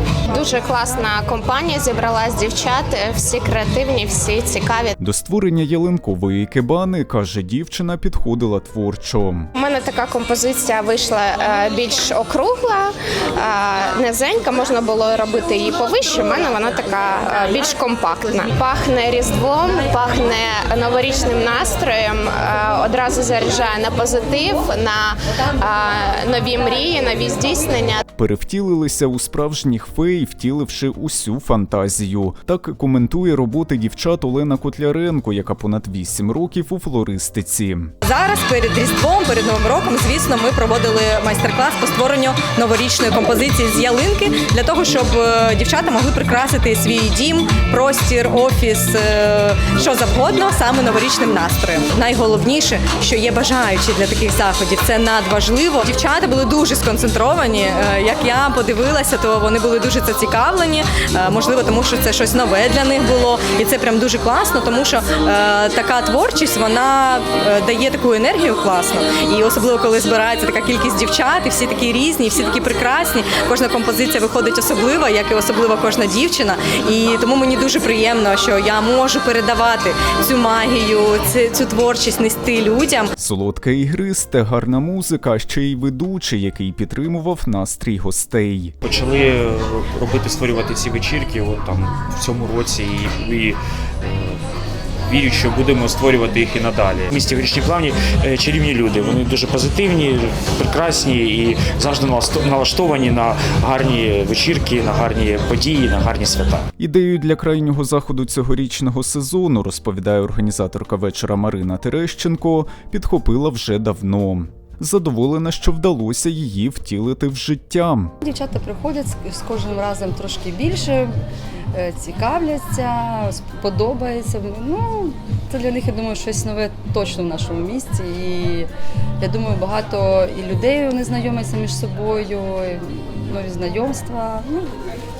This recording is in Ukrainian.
Дуже класна компанія зібралась дівчат, всі креативні, всі цікаві. До створення ялинкової кебани, каже дівчина, підходила творчо. У мене така композиція вийшла е, більш округла, е, низенька, можна було робити її повище. У мене вона така е, більш компактна. Пахне різдвом, пахне новорічним настроєм. Одразу заряджає на позитив, на нові мрії, нові здійснення. Перевтілилися у справжніх фей, втіливши усю фантазію. Так коментує роботи дівчат Олена Котляренко, яка понад 8 років у флористиці. Зараз перед Різдвом, перед Новим роком, звісно, ми проводили майстер-клас по створенню новорічної композиції з ялинки для того, щоб е, дівчата могли прикрасити свій дім, простір, офіс, е, що завгодно, саме новорічним настроєм. Найголовніше, що є бажаючі для таких заходів, це надважливо. Дівчата були дуже сконцентровані. Як я подивилася, то вони були дуже зацікавлені. Е, Можливо, тому що це щось нове для них було, і це прям дуже класно, тому що е, така творчість вона е, дає таку енергію класну. І особливо коли збирається така кількість дівчат, і всі такі різні, всі такі прекрасні. Кожна композиція виходить особлива, як і особлива кожна дівчина. І тому мені дуже приємно, що я можу передавати цю магію, цю, цю творчість нести людям. Солодка ігристе, гарна музика, ще й ведучий, який підтримував настрій гостей. почали робити, створювати ці вечірки от там в цьому році і, і е, вірю, що будемо створювати їх і надалі. В місті Горішні Плавні е, чарівні люди. Вони дуже позитивні, прекрасні і завжди налаштовані на гарні вечірки, на гарні події, на гарні свята. Ідею для крайнього заходу цьогорічного сезону, розповідає організаторка вечора Марина Терещенко, підхопила вже давно. Задоволена, що вдалося її втілити в життя. Дівчата приходять з- кожним разом трошки більше, е, цікавляться, сподобається. Ну, це для них, я думаю, щось нове точно в нашому місті. І я думаю, багато і людей вони знайомляться між собою, нові знайомства. Ну,